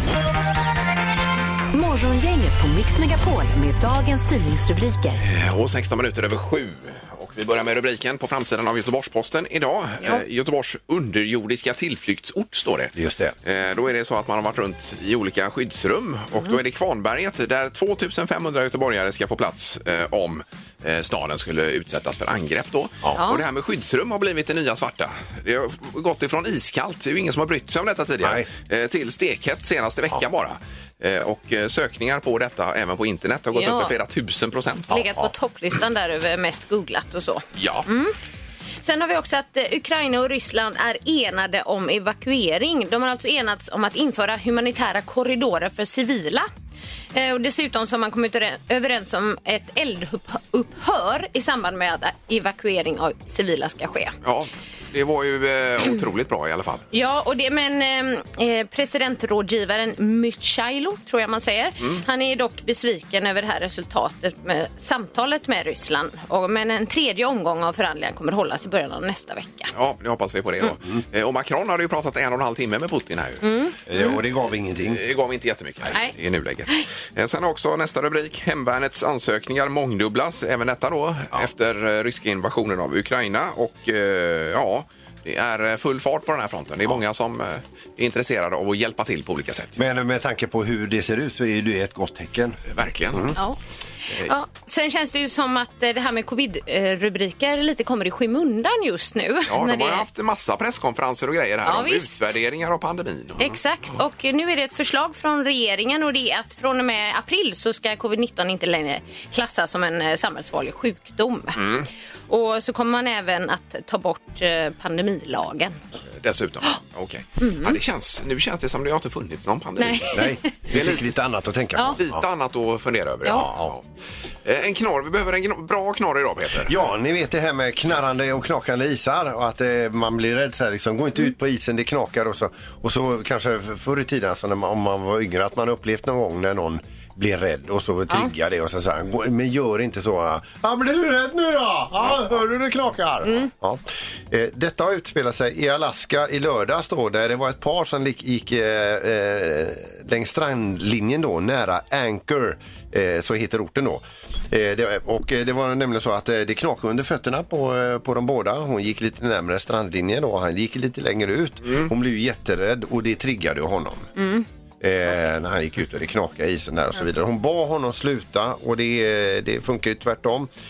Morgongänget på Mix Megapol med dagens tidningsrubriker. Eh, Och 16 minuter över sju. Och vi börjar med rubriken på framsidan av Göteborgs-Posten idag. Eh, Göteborgs underjordiska tillflyktsort står det. Just det. Eh, Då är det så att man har varit runt i olika skyddsrum och Mm. då är det Kvarnberget där 2500 göteborgare ska få plats eh, om eh, staden skulle utsättas för angrepp då. Och det här med skyddsrum har blivit det nya svarta. Det har f- gått ifrån iskallt, det är ju ingen som har brytt sig om detta tidigare, eh, till stekhett senaste veckan bara. Eh, Och eh, sökningar på detta även på internet har gått Ja. upp med flera tusen procent. Legat på Mm. topplistan där över mest googlat och så. Ja. Sen har vi också att eh, Ukraina och Ryssland är enade om evakuering. De har alltså enats om att införa humanitära korridorer för civila. Eh, Och dessutom så har man kommit öre- överens om ett eldupphör i samband med att evakuering av civila ska ske. ja, det var ju eh, otroligt bra i alla fall. Ja, och det, men eh, eh, presidentrådgivaren Mychailo, tror jag man säger, Mm. han är dock besviken över det här resultatet med samtalet med Ryssland. Och, men en tredje omgång av förhandlingar kommer hållas i början av nästa vecka. Ja, det hoppas vi på det då. Mm. Eh, Och Macron hade ju pratat en och en halv timme med Putin här ju. Eh, Och det gav ingenting. Det gav inte jättemycket Nej. i nuläget. Eh, Sen också nästa rubrik. Hemvärnets ansökningar mångdubblas, även detta då, efter eh, ryska invasionen av Ukraina. Och eh, ja, det är eh, full fart på den här fronten. Det är många som eh, är intresserade av att hjälpa till på olika sätt. ju. Men med tanke på hur det ser ut så är det ett gott tecken. Verkligen. Ja. Ja, sen känns det ju som att eh, det här med covid-rubriker lite kommer i skymundan just nu. Ja, När de det- har ju haft massa presskonferenser och grejer här Ja, om visst. utvärderingar av pandemin. Exakt, och nu är det ett förslag från regeringen och det är att från och med april så ska covid-19 inte längre klassas som en eh, samhällsfarlig sjukdom. Och så kommer man även att ta bort eh, pandemilagen. eh, Dessutom. Okej. Ja, det känns, nu känns det som det har inte funnits någon pandemi. Mm. Nej. Nej, vi fick lite annat att tänka på. Ja. Lite annat att fundera över. Ja. Ja. Eh, En knorr. Vi behöver en gno- bra knorr idag, Peter. Ja, ni vet det här med knarrande och knakande isar och att eh, man blir rädd så här liksom. Gå inte ut på isen, det knakar och så. Och så kanske förr i tiden, alltså, när man, om man var yngre, att man upplevt någon gång när någon blir rädd och så triggar det och så säger han, "Gå- men gör inte så. Ja, ah, blir du rädd nu då? Ja, hör du det knakar? Ja. Eh, Detta har utspelat sig eh, i Alaska i lördags då, där det var ett par som gick, gick eh, eh, längs strandlinjen då, nära Anchor, eh, så heter orten då. Eh, det, och eh, det var nämligen så att eh, det knakade under fötterna på, eh, på de båda. Hon gick lite närmare strandlinjen då, han gick lite längre ut. Hon blev ju jätterädd och det triggade honom. Eh, när han gick ut och det knakade i isen där och så vidare. Hon bad honom sluta och det, eh, det funkar ju tvärtom.